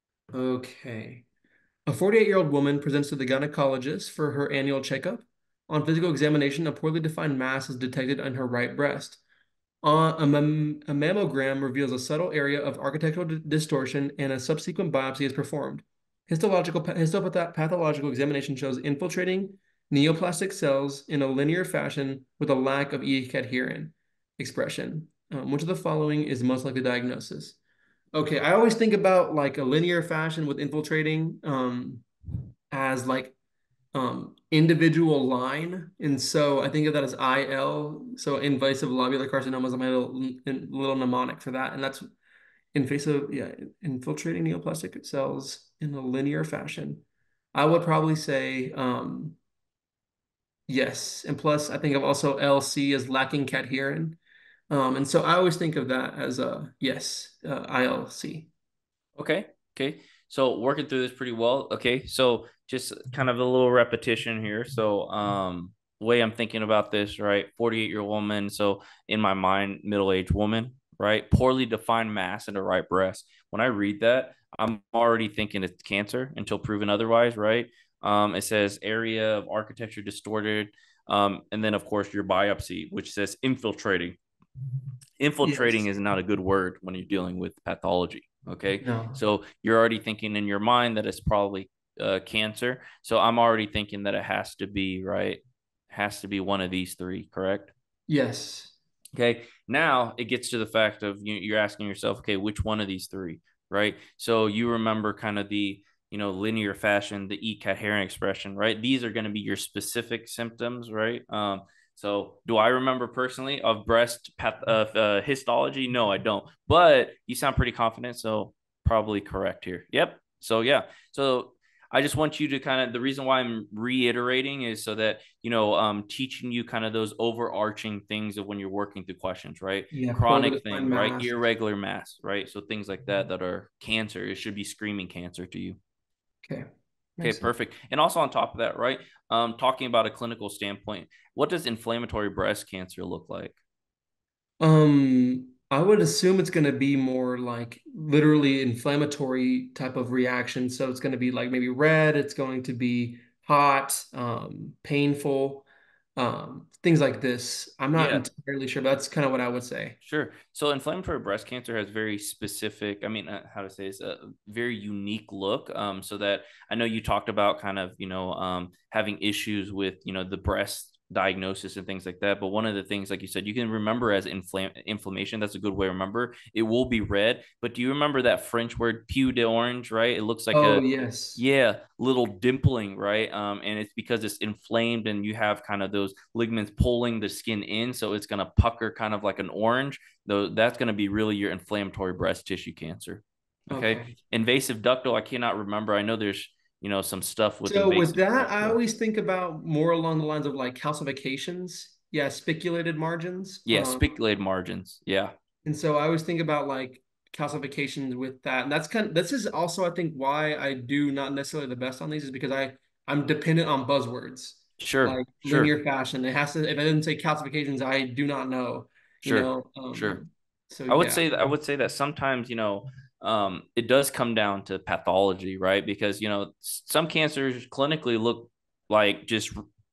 Okay. A 48 year old woman presents to the gynecologist for her annual checkup. On physical examination, a poorly defined mass is detected on her right breast. Uh, a, mam a, mammogram reveals a subtle area of architectural distortion, and a subsequent biopsy is performed. Histological histopathological examination shows infiltrating neoplastic cells in a linear fashion with a lack of E cadherin expression. Um, which of the following is most likely diagnosis? Okay, I always think about like a linear fashion with infiltrating um, as like um, individual line. And so I think of that as IL. So invasive lobular carcinoma is a little, little mnemonic for that. And that's invasive, yeah, infiltrating neoplastic cells in a linear fashion. I would probably say um, yes. And plus, I think of also LC as lacking cadherin. Um, and so I always think of that as a yes, uh, ILC. Okay. Okay. So working through this pretty well. Okay. So just kind of a little repetition here. So, um, way I'm thinking about this, right? 48 year old woman. So in my mind, middle aged woman, right? Poorly defined mass in the right breast. When I read that, I'm already thinking it's cancer until proven otherwise, right? Um, it says area of architecture distorted. Um, and then, of course, your biopsy, which says infiltrating. Infiltrating yes. is not a good word when you're dealing with pathology. Okay. No. So you're already thinking in your mind that it's probably uh, cancer. So I'm already thinking that it has to be, right? Has to be one of these three, correct? Yes. Okay. Now it gets to the fact of you, you're asking yourself, okay, which one of these three, right? So you remember kind of the, you know, linear fashion, the E cadherin expression, right? These are going to be your specific symptoms, right? Um, so, do I remember personally of breast path, uh, uh, histology? No, I don't. But you sound pretty confident, so probably correct here. Yep. So yeah. So I just want you to kind of the reason why I'm reiterating is so that you know um teaching you kind of those overarching things of when you're working through questions, right? Yeah, Chronic thing, right? Irregular mass, right? So things like that that are cancer, it should be screaming cancer to you. Okay. Okay, perfect. And also on top of that, right? Um, talking about a clinical standpoint, what does inflammatory breast cancer look like? Um, I would assume it's going to be more like literally inflammatory type of reaction. So it's going to be like maybe red. It's going to be hot, um, painful um, things like this. I'm not yeah. entirely sure, but that's kind of what I would say. Sure. So inflammatory breast cancer has very specific, I mean, uh, how to say this, a very unique look. Um, so that I know you talked about kind of, you know, um, having issues with, you know, the breast diagnosis and things like that. But one of the things, like you said, you can remember as infl- inflammation. That's a good way to remember. It will be red. But do you remember that French word "peau orange"? Right? It looks like oh, a yes, yeah, little dimpling, right? Um, and it's because it's inflamed and you have kind of those ligaments pulling the skin in, so it's gonna pucker kind of like an orange. Though that's gonna be really your inflammatory breast tissue cancer. Okay. okay. Invasive ductal, I cannot remember. I know there's you know some stuff with so with that i always think about more along the lines of like calcifications yeah spiculated margins yeah um, spiculated margins yeah and so i always think about like calcifications with that and that's kind of this is also i think why i do not necessarily the best on these is because i i'm dependent on buzzwords sure like sure. linear fashion it has to if i didn't say calcifications i do not know sure you know? um, sure so i would yeah. say that i would say that sometimes you know um, it does come down to pathology, right? Because you know some cancers clinically look like just